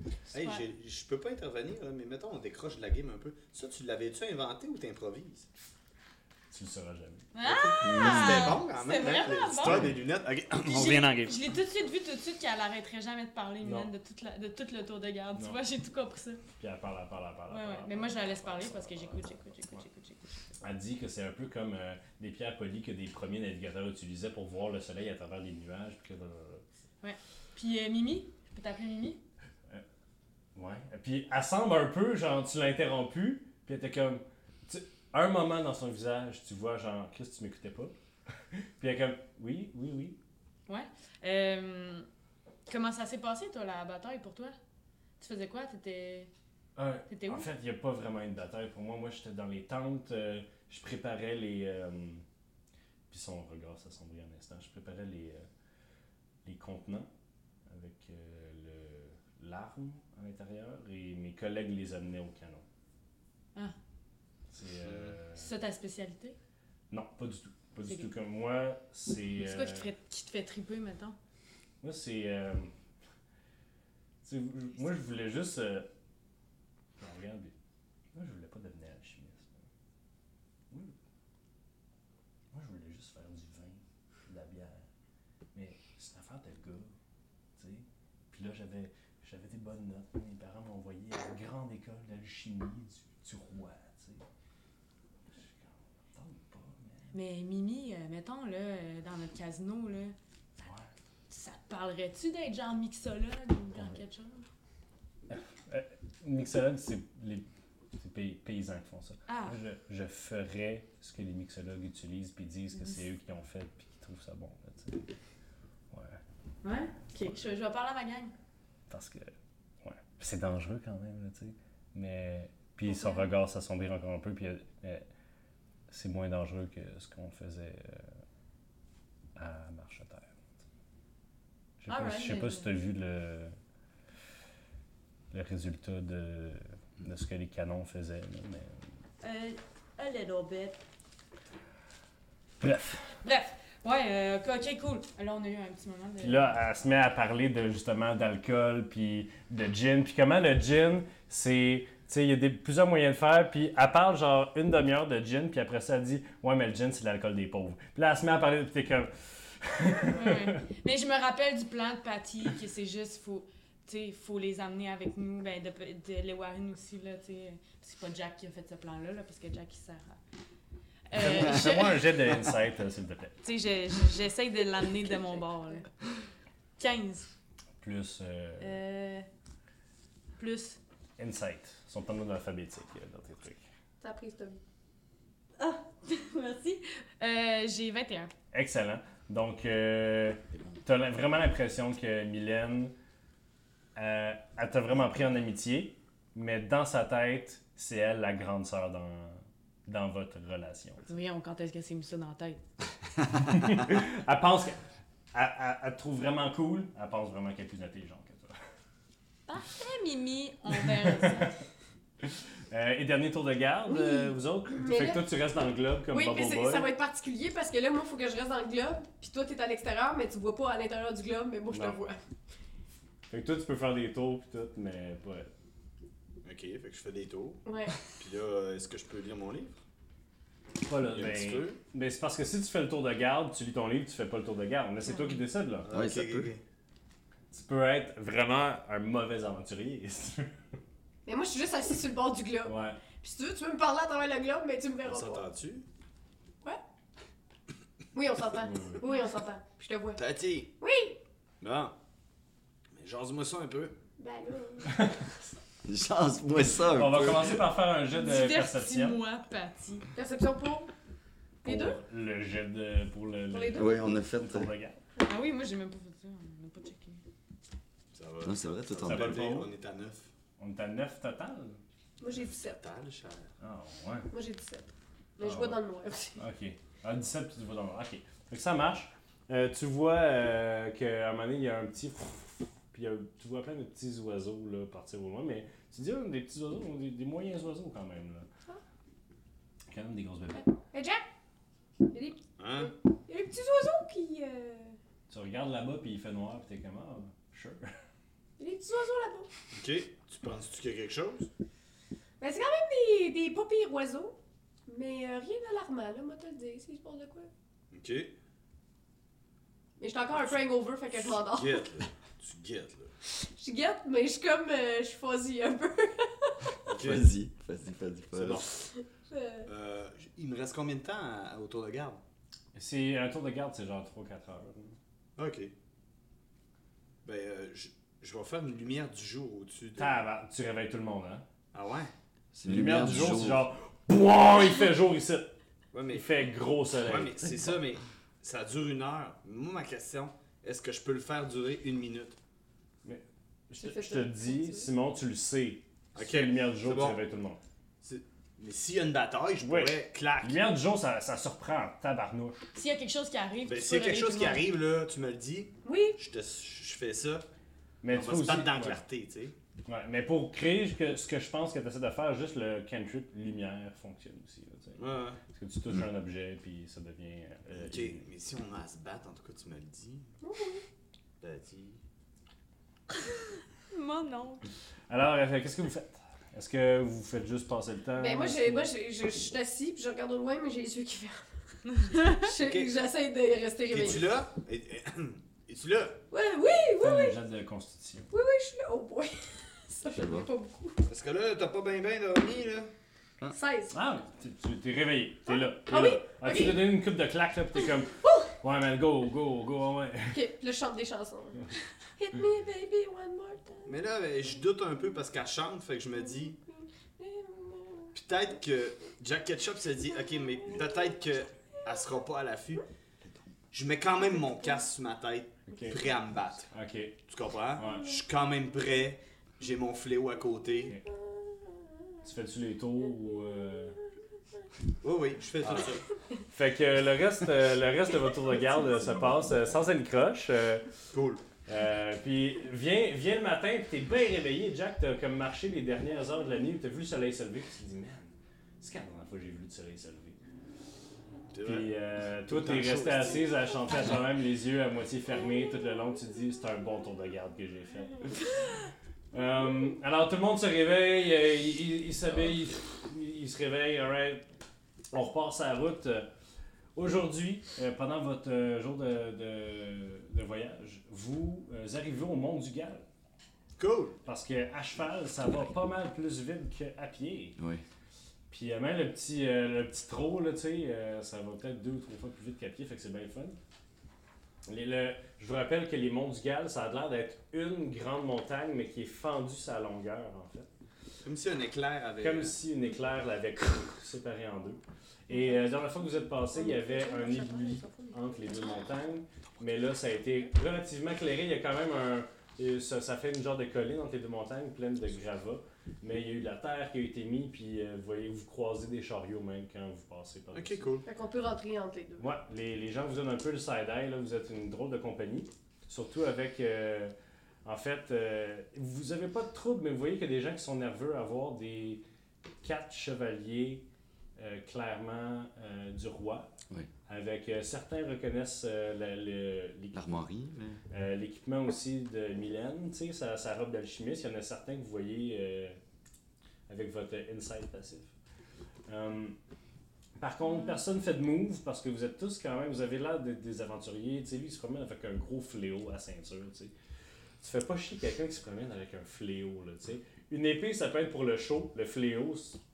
sais. Hey, Super. j'ai- je peux pas intervenir, là, mais mettons, on décroche de la game un peu. Ça, tu l'avais-tu inventé ou t'improvises? Tu le sauras jamais. Ah, C'était bon quand Ah, c'est même, hein? vraiment L'histoire bon. des lunettes. Ok, Puis on j'ai- revient dans la game. Je l'ai tout de suite vu tout de suite qu'elle arrêterait jamais de parler, Non. Mylène, de, toute la- de tout le tour de garde. Tu Non. Ah, vois, j'ai tout compris ça. Ouais, Puis elle parle, elle parle, elle parle. elle ouais. parle, Mais elle moi, je la parle, laisse elle parle, parler elle parce que parle, j'écoute, elle j'écoute, j'écoute, j'écoute, j'écoute. parle. Elle dit que c'est un peu comme euh, des pierres polies que des premiers navigateurs utilisaient pour voir le soleil à travers les nuages. Puis que, Puis euh, Mimi, je peux t'appeler Mimi? Ouais. Puis elle semble un peu, genre, tu l'as interrompu, puis elle était comme. tu- un moment dans son visage, tu vois, genre, Chris, tu m'écoutais pas. puis elle est comme, oui, oui, oui. Euh, comment ça s'est passé, toi, la bataille pour toi? Tu faisais quoi? T'étais. Euh, T'étais où? En fait, il n'y a pas vraiment une bataille pour moi. Moi, j'étais dans les tentes, euh, je préparais les. euh, puis son regard s'assombrit un instant. Je préparais les, euh, les contenants avec euh, le- l'arme à l'intérieur et mes collègues les amenaient au canon. Ah. C'est. euh, C'est ça ta spécialité? non, pas du tout. Pas du C'est- tout comme moi. C'est. C'est quoi qui euh, te, ferait- qui te fait triper, maintenant? moi, c'est. euh, tu sais, moi, je voulais juste. euh, non, regarde. Moi, je voulais pas devenir alchimiste. hein. Moi, je- moi, je voulais juste faire du vin, de la bière. Mais c'est une affaire de gars. Tu sais. Puis là, j'avais, j'avais des bonnes notes. Mes parents m'ont envoyé à la grande école d'alchimie du, du roi. Tu sais. Je suis comme, Tente pas, man. Mais Mimi, euh, mettons, là, euh, dans notre casino, là, Ouais. ça te parlerait-tu d'être genre mixologue ou genre quelque chose? Mixologue, c'est les c'est les paysans qui font ça. Ah! Je, je ferais ce que les mixologues utilisent puis disent que c'est eux qui ont fait puis qui trouvent ça bon. là, tu sais. ouais. Ouais? Ok, je, je vais parler à ma gang. Parce que. Ouais. C'est dangereux quand même, là, tu sais. Mais. Puis son Pourquoi? regard s'assombrit encore un peu, puis euh, euh, c'est moins dangereux que ce qu'on faisait euh, à marche terre. Je sais pas, Alright, si- je sais pas mais- si tu as vu le, le résultat de, de ce que les canons faisaient, là, mais. Euh, a little bit. Bref. Bref, ouais, euh, ok, cool. Là, on a eu un petit moment de. Puis là, elle se met à parler de justement d'alcool, puis de gin. Puis comment le gin, c'est. Tu sais, il y a des, plusieurs moyens de faire. Puis elle parle genre une demi-heure de gin, puis après ça, elle dit Ouais, mais le gin, c'est l'alcool des pauvres. Puis là, elle se met à parler, puis t'es comme. Ouais, ouais. Mais je me rappelle du plan de Patty, que c'est juste, faut, tu sais, faut les amener avec nous, ben, de, de les Warren aussi, là, tu sais. C'est pas Jack qui a fait ce plan-là, là, parce que Jack, il sert à- Euh, je- Fais-moi un jet de insight, euh, s'il te plaît. tu sais, je- je- j'essaye de l'amener de mon bord, là. 15. Plus euh, Euh, plus. insight. Ils sont en mode alphabétique euh, dans tes trucs. T'as pris cette vie. Merci. Euh, J'ai 21. Excellent. Donc, euh, t'as la- vraiment l'impression que Mylène, euh, elle t'a vraiment pris en amitié, mais dans sa tête, c'est elle la grande sœur dans, dans votre relation. Voyons, quand est-ce que c'est mis ça dans la tête? Elle pense qu'elle elle- elle- elle te trouve vraiment cool, elle pense vraiment qu'elle est plus intelligente que toi. Eh, Mimi, on verra ça. Euh, et dernier tour de garde, Oui. euh, vous autres. Mais fait là- que toi, tu restes dans le globe comme Oui, Bubble mais c'est- Boy. ça va être particulier parce que là, moi, il faut que je reste dans le globe, puis toi, t'es à l'extérieur, mais tu vois pas à l'intérieur du globe, mais moi, je te Non. vois. Fait que toi, tu peux faire des tours pis tout, mais pas elle. fait que je fais des tours. Ouais. Puis là, euh, est-ce que je peux lire mon livre? Pas là, Il y a un ben- petit peu. Mais c'est parce que si tu fais le tour de garde, tu lis ton livre, tu fais pas le tour de garde. Mais c'est toi qui décides, là. Ouais, ça Ok, peut. ok, ok. Tu peux être vraiment un mauvais aventurier. si tu veux. Mais moi, je suis juste assise sur le bord du globe. Ouais. Puis si tu veux, tu peux me parler à travers le globe, mais tu me On verras pas. s'entend-tu? Oui, on s'entend. Ouais, ouais. Oui, on s'entend. Je te vois. Tati! Oui! Bon. Mais jase-moi ça un peu. Ben là. Chance-moi ça un On va peu. commencer par faire un jet de perception. Divertis-moi, Patty. Perception pour les deux? Pour Le jet de. Pour le. Pour le- les deux? Oui, on a fait. euh, pour le gars. Ah oui, moi, j'ai même pas fait ça. On n'a pas checké. Ça va. Non, c'est vrai, tout en Ça va. bas. le Tati, bon. On est à 9. On est à 9 total. Moi, j'ai 17. Total, cher. Ah, ouais. Moi, j'ai 17. Mais Ah, je vois ouais. dans le noir aussi. Ok. À 17, tu te vois dans le noir. Ok. Fait que ça marche. Euh, tu vois euh, qu'à un moment donné, il y a un petit. Puis il y a- tu vois plein de petits oiseaux là, partir au loin. Mais tu dis, ah, des petits oiseaux, des, des moyens oiseaux quand même. Là. Ah. Quand même des grosses bébés. Hey Jack! Il y a des, Hein? il y a des petits oiseaux qui. euh, Tu regardes là-bas, puis il fait noir, puis t'es comme, ah, sure. Il y a des petits oiseaux là-bas. Ok. Tu penses-tu qu'il y a quelque chose? Ben, c'est quand même des, des pas pires oiseaux. Mais euh, rien d'alarmant, là, moi, te le dire, si je pense de quoi. Ok. Tu Mais j'étais encore un peu hangover, fait que je m'endors. guettes, là. Tu guettes, là. Je suis guette, mais je suis comme. euh, je suis fuzzy un peu. Ok. Vas-y, vas-y, vas-y, C'est bon. vas-y. Euh, Euh, j- il me reste combien de temps à- à- autour de garde? C'est un tour de garde, c'est genre 3-4 heures. Ok. Ben, euh, je- je vais faire une lumière du jour au-dessus de. Tabarnak, tu réveilles tout le monde, hein? Ah ouais? C'est La lumière du jour, c'est genre. Pouah, il fait jour ici. Ouais, Il mais, fait gros soleil. ouais, mais c'est ça, mais ça dure une heure. Moi, ma question, est-ce que je peux le faire durer une minute? je, te- je te dis, Simon, tu le sais. Ok, C'est la lumière du jour, c'est bon. tu réveilles tout le monde. Mais s'il y a une bataille, je Ouais. pourrais clac. La lumière du jour, ça, ça surprend en tabarnouche. S'il y a quelque chose qui arrive, Ben, tu s'il y a peux quelque réveiller chose tout qui le monde. arrive, là, tu me le dis, oui! je, te, je fais ça. Mais on tu va peux se aussi- battre dans la ouais. clarté, tu sais. Ouais, mais pour créer que- ce que je pense que tu essaies de faire, juste le cantrip lumière fonctionne aussi. là, tu sais. Ouais, ouais. Parce que tu touches un objet, puis ça devient. euh, Ok, illuminé. mais si on a à se battre, en tout cas, tu me le dis. Ben, dis. Mon nom. Alors, euh, qu'est-ce que vous faites Est-ce que vous faites juste passer le temps Ben moi, j'ai- moi j'ai- je je suis assis puis je regarde au loin, mais j'ai les yeux qui ferment. Je- Ok. J'essaie de rester Es-tu réveillée. là? Et- Es-tu là? Ouais, oui, Fais un jet de constitution. oui, je suis là. Oh boy. Ça Ça fait va. pas beaucoup. Parce que là, t'as pas bien bien dormi, là. 16. Ah, tu tu- t'es réveillé, t'es là. t'es Ah là. oui? Ah, Ok. Tu t'es donné une coupe de claque, là, pis t'es comme. Ouais, man, go, go, go, ouais. Ok, puis là, je chante des chansons. Hit me, baby, one more time. Mais là, ben, je doute un peu parce qu'elle chante, fait que je me dis, peut-être que Jack Ketchup se dit, ok, mais peut-être que elle sera pas à l'affût. Je mets quand même mon casque sur ma tête, Ok. prêt à me battre. Ok. Tu comprends? Ouais. Je suis quand même prêt. J'ai mon fléau à côté. Tu fais-tu les tours ou. euh, Oui, oui, je fais tout Ah. ça. Fait que euh, le reste, euh, le reste de votre tour de garde euh, se passe euh, sans une croche. euh, Cool. euh, puis viens, viens le matin, puis t'es bien réveillé, Jack. T'as comme marché les dernières heures de la nuit, puis t'as vu le soleil se lever, puis tu te dis, man, c'est quand la dernière fois que j'ai vu le soleil se lever? C'est vrai. Puis euh, toi, Tout t'es le temps resté chaud, assise à chanter à toi-même, les yeux à moitié fermés tout le long. Tu te dis, c'est un bon tour de garde que j'ai fait. Euh, alors, tout le monde se réveille, euh, il, il- il s'habille, Ah. il, il se réveille, alright. On repart sa route. Euh, Aujourd'hui, euh, pendant votre euh, jour de, de- de voyage, vous euh, arrivez au Mont du Gal. Cool. Parce que à cheval, ça va pas mal plus vite qu'à pied. Oui. Puis euh, même le petit, euh, le petit trot, là, tu sais, euh, ça va peut-être deux ou trois fois plus vite qu'à pied, fait que c'est bien le fun. Les- le- je vous rappelle que les monts du Gal, ça a l'air d'être une grande montagne, mais qui est fendue sa longueur, en fait. Comme si un éclair avait. Comme si une éclair l'avait séparée en deux. Et euh, la dernière fois que vous êtes passé, il y avait un éboulis entre les deux montagnes, mais là, ça a été relativement éclairé. Il y a quand même un. euh, Ça, ça fait une genre de colline entre les deux montagnes, pleine de gravats. Mais il y a eu de la terre qui a été mise, puis euh, vous voyez, vous croisez des chariots même quand vous passez par Ok, cool. Fait qu'on peut rentrer entre les deux. Ouais, les, les gens vous donnent un peu le side-eye, là, vous êtes une drôle de compagnie. Surtout avec, euh, en fait, euh, vous avez pas de trouble, mais vous voyez que des gens qui sont nerveux à voir des quatre chevaliers, euh, clairement, euh, du roi. Oui. Avec, euh, certains reconnaissent euh, la- le- l'équipe- L'armoirie, mais. euh, l'équipement aussi de Mylène, tu sais, sa, sa robe d'alchimiste. Il y en a certains que vous voyez euh, avec votre inside passif. Hum, par contre, personne ne fait de move parce que vous êtes tous quand même, vous avez l'air d'être des aventuriers. Tu sais, lui, il se promène avec un gros fléau à ceinture, tu sais. Tu fais pas chier quelqu'un qui se promène avec un fléau, là, tu sais. Une épée, ça peut être pour le show, le fléau. c-